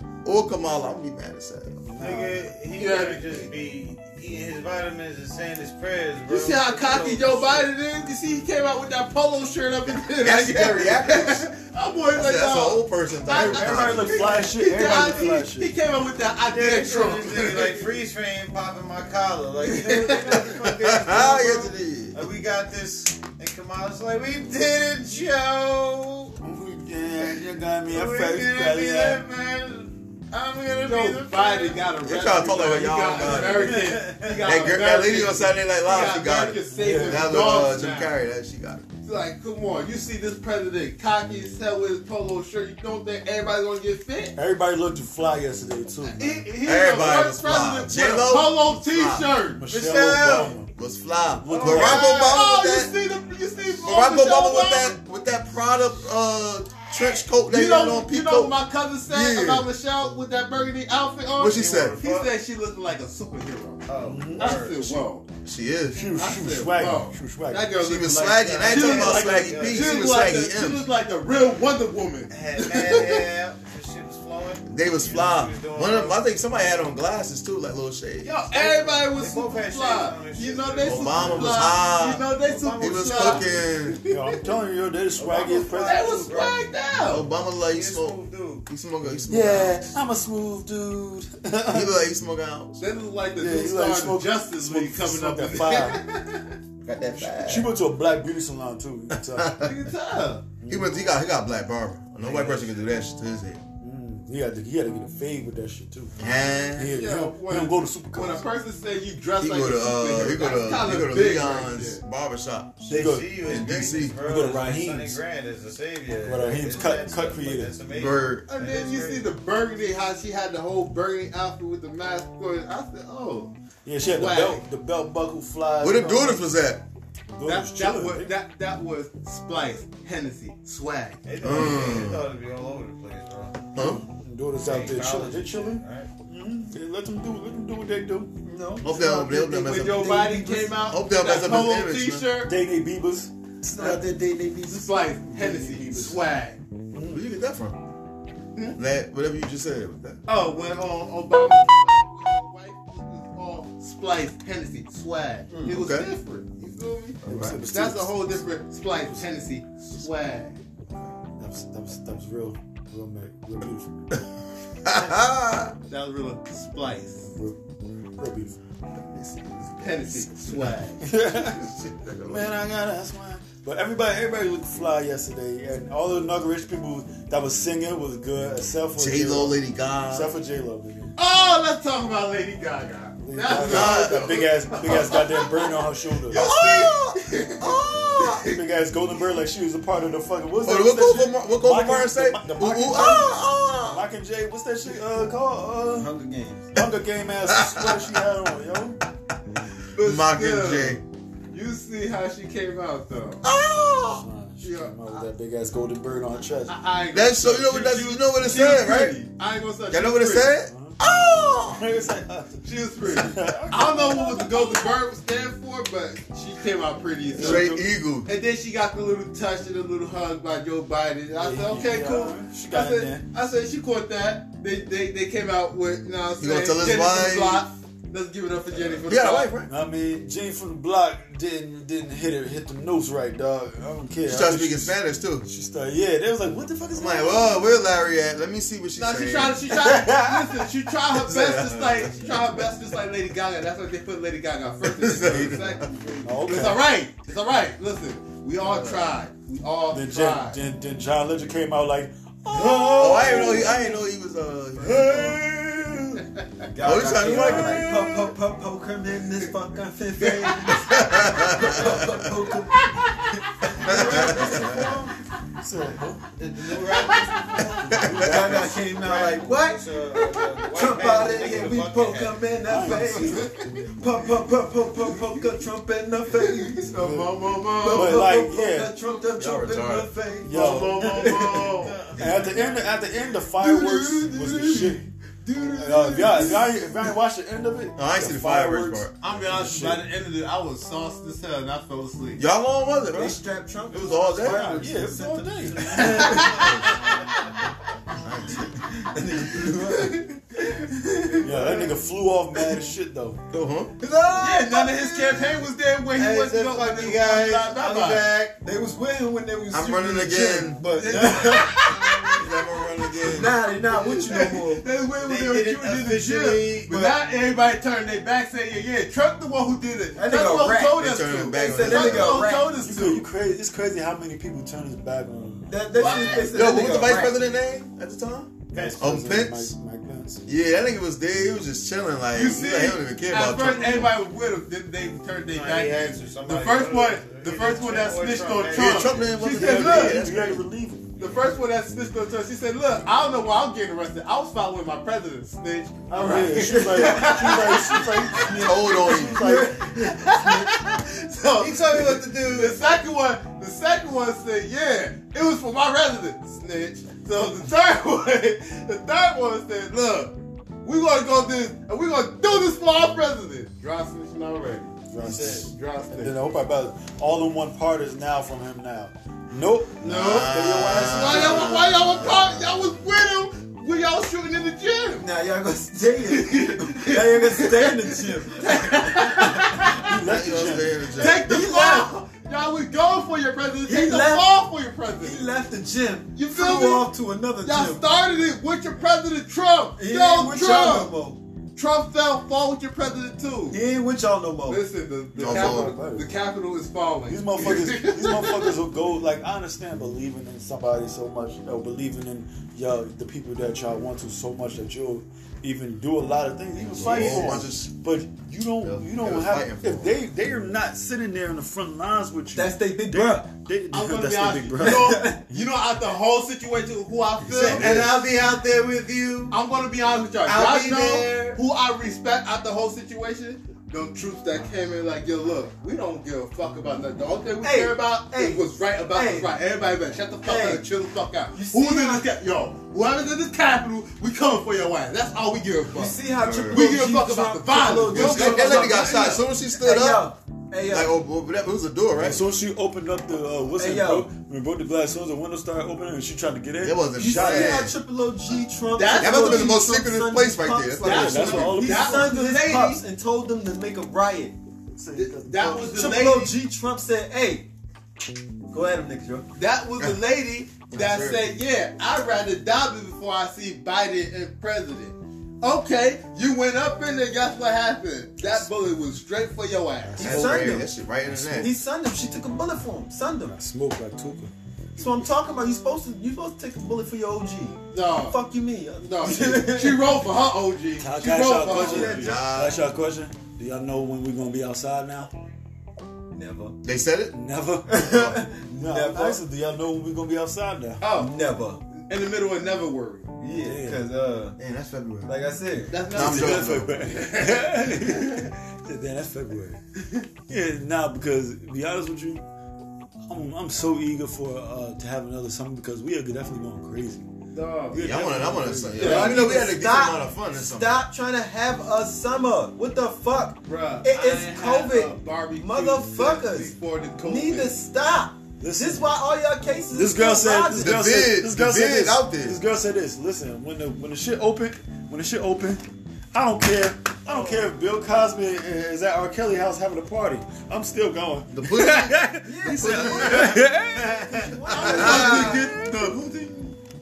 or Kamala. I'm gonna be mad as hell. Nigga, he Yeah. gotta just be eating his vitamins and saying his prayers, bro. You see how cocky Yo, Joe Biden is? You see he came out with that polo shirt up in there. That's Gary Atkins. I'm worried like That's, that's an that. old person I- I- thing. Everybody look fly as shit. uh, He, Everybody look fly died- as he, he shit. came out with that Yeah, idea this Trump. nigga like freeze frame popping my collar. Like, you know, what the fuck Ah, that is, yes bro? it is. Like, we got this, and Kamala's like, we did it, Joe. Yeah, you got me We a did face it, belly we ass. did it, man. I'm gonna be Joe the Biden got arrested. They tryna talk like he y'all got got it. American. He got That, girl, that lady American- on Saturday Night Live, he she got American it. saving That was uh, dogs Jim now. Carrey. That she got it. like, come on, you see this president cocky as hell with his polo shirt. You don't think everybody's gonna get fit? Everybody looked fly yesterday too. He, he's Everybody the was first fly. president with J-Lo a polo was fly. T-shirt. Michelle Michelle Obama. was fly. Look Barack Obama at Oh, was you that. see the you see Barack Michelle Obama with that with that Prada uh, trench coat that You he had on know, people. you know what my cousin said Yeah. about Michelle with that burgundy outfit on? What she said? He said she looked like a superhero. "Oh, I said, whoa. She is. She was, I she was said, swagging. whoa. She was swagging. That girl She looked was like swaggy. I ain't She talking about was like- swaggy B. She She looked was like, a, she swaggy M. looked like a real Wonder Woman. Had mad hair. Her shit was flowing. They was Yeah, fly. she was doing One of good. I think somebody had on glasses too, like little shades. Yo, everybody was They both super had shades on fly. and You shit. know they super Obama was fly. high. You know they Obama super He was fly. They cooking. Yo, I'm telling you, they're the swaggiest Obama- president. That was swagged out. Obama like he He's smoke. smooth dude. He smoke. He smoke. Yeah, I'm a smooth dude. He look like he smoke out. They look like the Yeah, new he star like of the smoke- Justice League coming smoke up that in the fire. Got that fat. She went to a black beauty salon too. You can tell. You can tell. He went. He got. He got black barber. No white person can do that shit to his head. He had to, he had to get a fade with that shit too. Huh? Yeah, he Yeah, don't, when- he don't go to When a Supercuts. person say you dress He like go a to uh, superhero, he go that's to he kinda go to big Leon's right barbershop. They go- see you as in greatness, DC. You bro. go to It's like Raheem's. Sonny Grand is the savior. Go to Raheem's It's cut- that cut stuff, like, creator. that's amazing. Bird. there. And then you see the burgundy, how she had the whole burgundy outfit with the mask on. I said, oh, Yeah, she had the Swag. belt, the belt buckle flies. Where the daughters was at? that, was that, chilling. was, that, that was Splice, Hennessy, Swag. They thought, Mm. they thought it'd be all over the place, bro. Huh? Them daughters out there chilling. They chilling. Right? Mhm. Yeah, let them do. Let them do what they do. You know. Hope they don't. They hope they When mess up. Joe Biden came out, Hope they'll mess that up his polo image, man. t-shirt, Day they Biebers. It's not that day they Biebers. Splice, Hennessy, Swag. Where you get that from? Hmm? That whatever you just said. was That. Oh, when um, Obama wife was all Splice, Hennessy, Swag. It was Hmm, okay. different. You feel me? All right. That's a whole different Splice, Hennessy, Swag. That was, that was, that was real, real, man, real beautiful. That was real Splice, Real, real beautiful. Hennessy, Swag. Man, I got a swag. But everybody, everybody looked fly yesterday, and all the inauguration people that was singing was good, except for J Lo, Lady except Gaga. for J Lo. nigga. Oh, let's talk about Lady Gaga. That's That that big ass, big ass goddamn bird on her shoulder. Oh, oh. Big ass golden bird, like she was a part of the fucking. What's Oh, that? what's what that Goldberg- shit? what Mocking- Goldberg Martin say? The, Ooh, the ooh, Mocking- ah, ah. Mike and Jay, what's that shit uh, called? Hunger Games. Uh, Hunger Game ass sweater she had on, yo. But still, Mockingjay. You see how she came out though. Ah. She came out with that big ass golden bird on her chest. I, I ain't That's so gonna you know what touch that's you know what it She was said, right? pretty. I ain't gonna say. Y'all know what it said? Oh. It's like, Uh-huh. uh, She was pretty. I don't know what the golden bird stand for, but she came out pretty. So Straight eagle. and then she got the little touch and the little hug by Joe Biden. I said, Yeah, okay, yeah, cool. she got I in said, I said she caught that. They they, they came out with, you know what I'm You gonna saying? tell us Jenny from why? the Block. Let's give it up for Jenny for the You got a Block. wife, right? I mean, Jane from the block didn't didn't hit her hit the notes right, dog. I don't care. She started I mean, speaking Spanish too. She started, yeah. They was like, "What the fuck is I'm like, that?" whoa, where Larry at? Let me see what she's No, saying. she tried. She tried. listen, she tried her best, just like she tried her best, just like Lady Gaga. That's why they put Lady Gaga first. You know what I'm saying? Oh, okay. It's all right. It's all right. Listen, we all tried. We all Then, Jen, tried. then then John Legend came out like, Oh, "Oh, I didn't know. He, I didn't know he was. Uh, Y'all Oh, oh, he's got talking me like- like, like po po po poker in this fucking fifth grade. Po- po- poker. I said, huh? The, the new rap. Gaga came out like what? It's, uh, the white Trump man out with in here, the we bucket poke hat. him in the face. Po po po po po poker Trump in the face. So, mo, mo, mo, "Oh." But Po- po- like, poke yeah. Trump the Trump in the retarded. face. Yo. mo, mo, mo. And at the end, at the end, the fireworks was the shit. Uh, if y'all, if y'all, if y'all ain't watched the end of it, no, I ain't see the fireworks part. I'm gonna be honest. By the end of it, I was sauced as hell and I fell asleep. Y'all long was it, bro? They strapped Trump. It was all day. Fireworks. Yeah, it was all day. Yeah, that nigga flew off mad as shit though. Oh, huh? Yeah, none of his campaign was there when he Hey, wasn't that's built like funny, this. guys. Blah, blah, I'm blah. back. They was with him when they was I'm shooting running the again. gym, but now He's never run again. nah, they not with you no more. That's when we They did did it it in the officially, gym. But but- now everybody turned their back saying, yeah, yeah, Trump the one who did it. That Trump nigga the one rat. who told They us turned to. him back They on said him. Trump the That nigga one rat. who told You us could- you to. crazy. It's crazy how many people turn his back on. That, that shit, they said Yo, that what was nigga the vice rat. president name at the time? Vice Um, President Pence? Mike, Mike Pence. sentences. Yeah, that nigga was there. He was just chilling. Like, You see, he don't even care at about first Trump. everybody was with him, then they turned Somebody their back. had to, The somebody first had one, to. the first one that Or snitched Trump on had- yeah, Trump. Trump man She wasn't said, there. Yeah, that's "Look, You gotta relieve him. the first one that snitched on Trump." She said, "Look, I don't know why I'm getting arrested. I was fighting with my president, snitch." All Yeah, right. she was like, she was like, she was like, Told on you. she was like, So He told me what to do. The second one, the second one said, "Yeah, it was for my residence, snitch." So the third one, the third one said, "Look, we gonna go do this, and we gonna do this for our president." Dry snitching already. Dry He said, snitch. Dry And then snitching. I hope I better. All in one part is now from him now. Nope. No. They your Why ass- y'all? Why y'all? Was, part- y'all was with him when y'all was shooting in the gym. Now y'all gonna stay in. now y'all gonna stay in the gym. He left He was the gym. there in the Take the He fall. Y'all was going for your president. He Take the left. fall for your He president. left the gym. You flew feel me? off to another Y'all gym. started it with your president Trump. He ain't Yo, with y'all Trump. no more. Trump fell fall with your president too. He ain't with y'all no more. Listen, the, the, No, capital, Lord. the capital is falling. These motherfuckers, these motherfuckers will go like I understand believing in somebody so much, you know, believing in y'all the people that y'all want to so much that you'll even do a lot of things, even fight whole for bunch of them. s- But you don't, you They don't was fighting have for if they they are not sitting there in the front lines with you. That's they big They- bro. They, I'm gonna that's be their honest. big You bro. know, you know, out the whole situation, who I feel, And I'll be out there with you. I'm gonna be honest with y'all. I'll y'all be know there. who I respect out the whole situation. Them troops that came in like, yo, look, we don't give a fuck about nothing. The only thing we Hey, care about hey, is what's right about hey. what's right. Everybody better shut the fuck Hey. up and chill the fuck out. You Who's see in how- this cap? Yo, whoever's in this capital, we coming for your ass. That's all we give a fuck. You see how Triple We O give a keep fuck about Trump- the violence. Triple O We don't keep give a That, Trump- that lady got Hey, shot. As soon as she Hey stood yo, up, hey like, yo, oh, well, that was a door, As right? soon as she opened up the uh, what's Hey, it yo. broke, when broke the glass, as soon as the window started opening and she tried to get in, It wasn't you see shot. how at. Triple O G Trump? That That must have been the Triple O most G Trump secretive sent place his right pups- there. Yeah, That's like- that's what all the He That sent was his the lady. pups and told them to make a riot. That was the Triple O lady- G Trump said, "Hey, go at him, nigga, yo." That was the lady that That's said, right. "Yeah, I'd rather die before I see Biden and president." Okay, you went up in there. Guess what happened? That bullet was straight for your ass. He That's sent crazy. him. That shit right in the neck. He sent him. She took a bullet for him. Send him. smoke like Tuka. So I'm talking about. You supposed to. You supposed to take a bullet for your OG. No. Fuck you, me. No, she, she rolled for her OG. She Can I rolled can I ask y'all a for question? her OG. Can I ask y'all a question? Do y'all know when we're gonna be outside now? never, They said it? Never. no, Never. I said, do y'all know when we're gonna be outside now? Oh, never. in the middle of never worry. Yeah, Damn. because uh, Man, that's February. like I said, That's Nah, I'm not. joking. That's February. Said, Damn, that's February. Yeah, nah, because to be honest with you, I'm, I'm so eager for uh, to have another summer because we are definitely going crazy. Dog. We are Oh, Yeah, I want to. I want to. definitely going crazy. Yeah, Y'all even though need we to had a decent stop- amount of fun this summer. Stop trying to have a summer. What the fuck? Bruh, It I is ain't had a COVID. barbecue Motherfuckers. since Before the COVID. Need to stop. Listen. this is why all y'all cases. This is girl still said. rising. This girl The said. bid- This girl the said bid this. out there. This girl said this. Listen, when the when the shit open, when the shit open, I don't care. I don't care if Bill Cosby is at R. Kelly house having a party. I'm still going. The pussy. the Yeah, Ah. The-